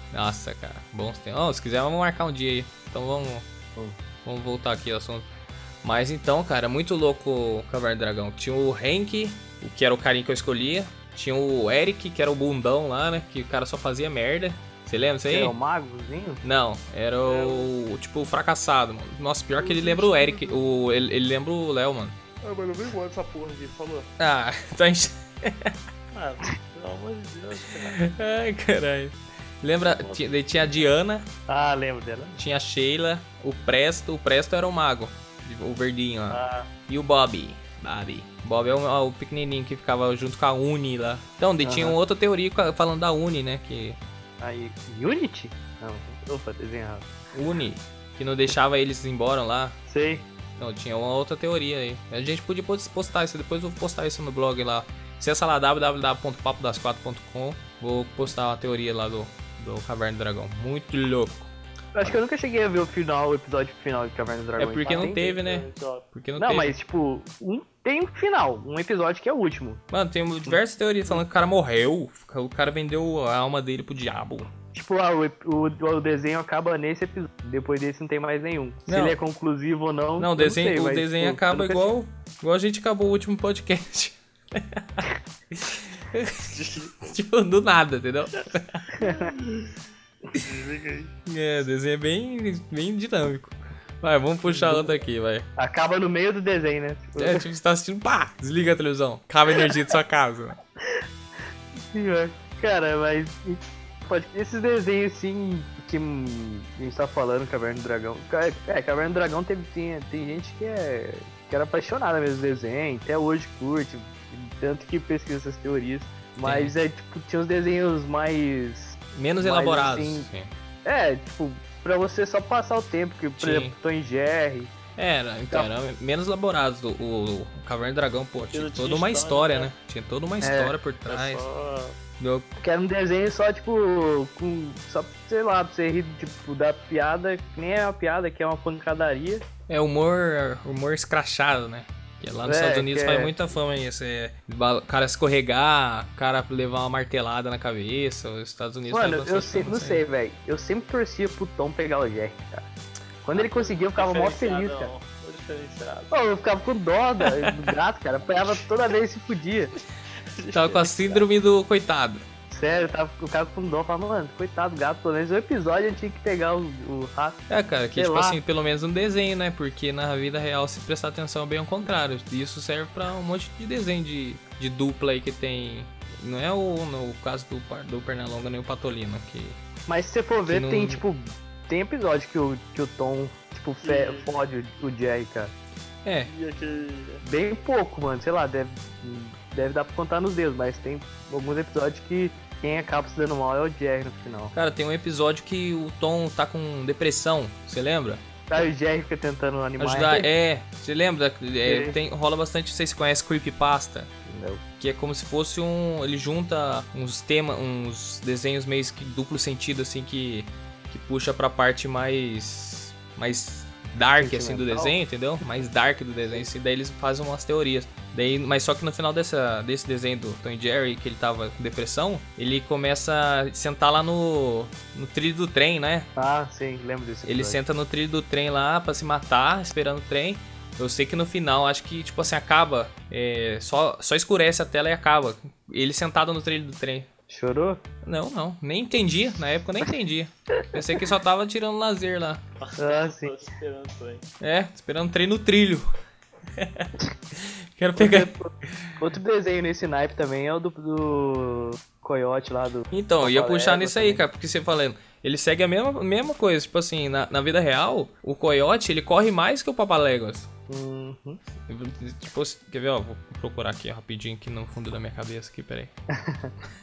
Nossa, cara, bons tempos. Ó, se quiser, vamos marcar um dia aí. Então vamos. Vamos voltar aqui ao assunto. Mas então, cara, muito louco o Caverna do Dragão. Tinha o Hank, o que era o carinha que eu escolhia. Tinha o Eric, que era o bundão lá, né? Que o cara só fazia merda. Você lembra isso aí? É o magozinho? Não, era o. Tipo, o fracassado, mano. Nossa, pior que ele lembra o Eric. O, ele, ele lembra o Léo, mano. Ah, mano, eu vou embora dessa porra aqui, falou. Ah, tá enche... Ah, pelo amor de Deus, cara. Ai, caralho. Lembra? Tinha, daí tinha a Diana, Ah, lembro dela. tinha a Sheila, o Presto. O Presto era o mago. O verdinho lá. Ah, E o Bob. Bob. Bob é o, é o pequenininho que ficava junto com a Uni lá. Então, daí tinha Aham. uma outra teoria ca- falando da Uni, né? Que Aí, Unity? Não, opa, desenhado. Uni, que não deixava eles embora lá. Sei. Então, tinha uma outra teoria aí. A gente podia pos- postar isso, depois eu vou postar isso no blog lá. Acessa lá www.papodas4.com. Vou postar a teoria lá do, do Caverna do Dragão. Muito louco. Acho que eu nunca cheguei a ver o final, o episódio final de Caverna do É Dragão. tá? porque não Tem- teve, né? idiota. Porque não, Não, teve. mas tipo, um, tem um final, um episódio que é o último. Mano, tem diversas teorias falando que o cara morreu. O cara vendeu a alma dele pro diabo. Tipo, ah, o, ep- o, o desenho acaba nesse episódio. Depois desse não tem mais nenhum. Se Não. ele é conclusivo ou não. eu Não, o desenho, sei, o mas, desenho tipo, eu acaba nunca igual, igual a gente acabou o último podcast. tipo, do nada, entendeu? Desliga aí. É, o desenho é bem, bem dinâmico. Vai, vamos puxar outra aqui, vai. Acaba no meio do desenho, né? Tipo, É, tipo, você tá assistindo, pá, desliga a televisão. Acaba a energia da sua casa. Pior. Cara, assim, mas. pode- Esses desenhos assim que hum, a gente tá falando, Caverna do Dragão. Cara, É, Caverna do Dragão teve, tem, tem gente que é. que era apaixonada mesmo do desenho, até hoje curte, tanto que pesquisa essas teorias. Mas é tipo, tinha uns desenhos mais. Menos Mas, elaborados. assim, sim. É, tipo, pra você só passar o tempo, que, por Sim. exemplo, Tom e Jerry. Era, então, era menos elaborados. O, o- o Caverna do Dragão, pô, tinha não tinha toda uma história, história, né? Tinha toda uma história por É trás. só... Meu- Que era um desenho só, tipo, com. Só, sei lá, pra você rir, tipo, da piada, que nem é uma piada, que é uma pancadaria. É humor, humor escrachado, né? Que lá nos É, Estados Unidos que faz é- muita fama isso. É, bala- o cara escorregar, o cara levar uma martelada na cabeça. Os Estados Unidos faz Mano, eu bastante sempre, fama não disso sei, aí. velho. Eu sempre torcia pro Tom pegar o Jack, cara. Quando ele conseguia, eu ficava mó feliz, cara. é Tô diferenciado. Pô, eu ficava com dó da- do gato, cara. Apanhava toda vez se podia. Tava com a síndrome do coitado. Sério, eu tava, eu ficava com dó. Falava, mano, coitado do gato. Pelo menos um episódio eu tinha que pegar o, o rato. É, cara, que Sei tipo lá. assim, pelo menos um desenho, né? Porque na vida real, se prestar atenção, é bem ao contrário. Isso serve pra um monte de desenho de, de dupla aí que tem. Não é o, no, o caso do, Par- do Pernalonga nem o Patolino, que. Mas se você for ver, não- tem, tipo... Tem episódio que o, que o Tom, tipo, fe, fode o, o Jerry, cara. É, E aqui... Bem pouco, mano. Sei lá, deve, deve dar pra contar nos dedos. Mas tem alguns episódios que quem acaba se dando mal é o Jerry no final. cara, tem um episódio que o Tom tá com depressão, você lembra? Aí Tá, o Jerry fica tentando animar Ajudar, ele. é, você lembra? É, Sim. tem, rola bastante, vocês conhecem Creepypasta? Não. Que é como se fosse um. Ele junta uns temas, uns desenhos meio que duplo sentido, assim, que. que puxa pra parte mais. mais dark, assim, do Sentimental. desenho, entendeu? Mais dark do desenho, assim, daí eles fazem umas teorias. Daí, mas só que no final dessa, desse desenho do Tom e Jerry, que ele tava com depressão, ele começa a sentar lá no, no trilho do trem, né? Ah, sim, lembro desse Ele episódio. senta no trilho do trem lá pra se matar, esperando o trem. Eu sei que no final, acho que, tipo assim, acaba. é, só, só escurece a tela e acaba. Ele sentado no trilho do trem. Chorou? Não, não. Nem entendi. Na época eu nem entendi. Pensei que só tava tirando lazer lá. Ah, sim. Tô esperando isso aí. É, esperando o trem no trilho. Quero pegar. Outro desenho nesse naipe também é o do, do Coyote lá do. Então, eu ia Papaléguas puxar nisso aí, também. cara, porque você falando. Ele segue a mesma, mesma coisa. Tipo assim, na, na vida real, o coiote ele corre mais que o Papaléguas. Uhum. Tipo, se- quer ver, ó, vou procurar aqui rapidinho aqui no fundo da minha cabeça aqui, peraí.